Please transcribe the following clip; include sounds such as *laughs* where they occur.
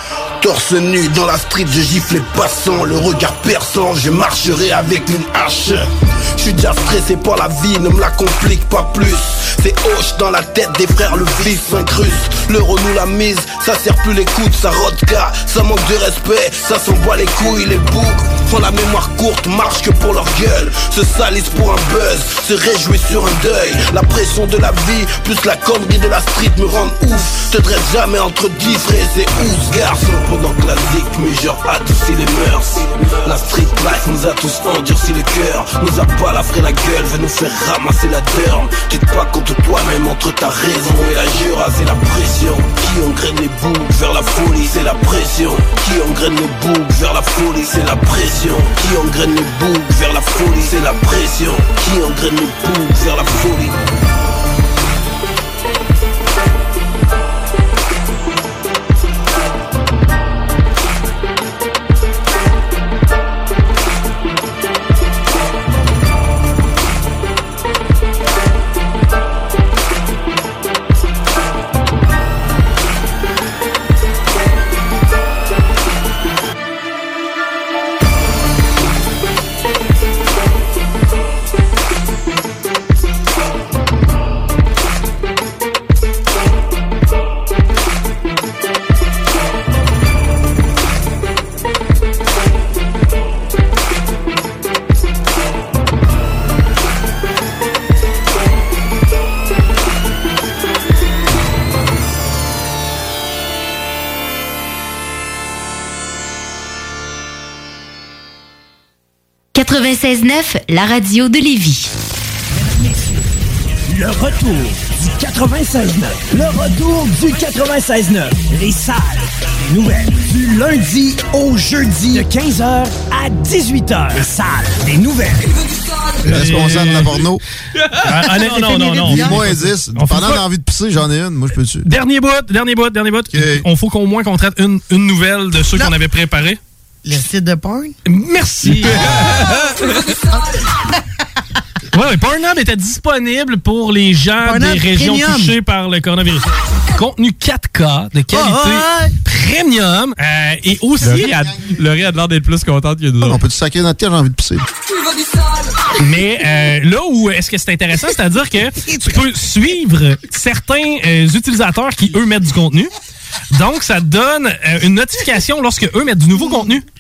Torse nu dans la street, je gifle les passants. Le regard perçant, je marcherai avec une hache Je suis déjà stressé par la vie, ne me la complique pas plus. C'est hoche dans la tête des frères, le vif s'incruste. L'euro nous la mise, ça sert plus les coudes, ça rodka Ça manque de respect, ça s'envoie les couilles, les boucs. Font la mémoire courte, marche que pour leur gueule. Se salissent pour un buzz, se réjouissent sur un deuil. La pression de la vie, plus la connerie de la street me rendent ouf. Te dresse jamais entre dix frères, c'est ouf garçon. Pendant que la zik mais genre adoucit les mœurs. La street life nous a tous endurci le cœur. Nous a pas la la gueule, veut nous faire ramasser la derme Tu te bats contre toi-même entre ta raison et la jura C'est la pression qui engraine les boucs vers la folie C'est la pression qui engraine les boucs vers la folie C'est la pression qui engraine les boucs vers la folie C'est la pression qui engraine les boucs vers la folie la radio de Lévis. Le retour du 96.9. Le retour du 96.9. Les salles nouvelles. Du lundi au jeudi de 15h à 18h. Les salles des nouvelles. Le responsable de la porno. Ah, non, non, non, non. Moins 10. Pendant que j'ai envie de pisser, j'en ai une. Moi, je peux dessus. Dernier bout, dernier bout, dernier bout. On faut qu'au moins qu'on traite une, une nouvelle de ceux qu'on avait préparés. Le site de porn? Merci. *laughs* ouais, Pornhub était disponible pour les gens des régions touchées par le coronavirus. Contenu 4K de qualité premium euh, et aussi... Laurie a, l'air d'être plus contente que nous. On peut te sacrer notre tête, j'ai envie de pisser. Mais euh, là où est-ce que c'est intéressant, c'est-à-dire que *laughs* tu peux suivre certains euh, utilisateurs qui, eux, mettent du contenu. Donc, ça donne une notification lorsque eux mettent du nouveau contenu.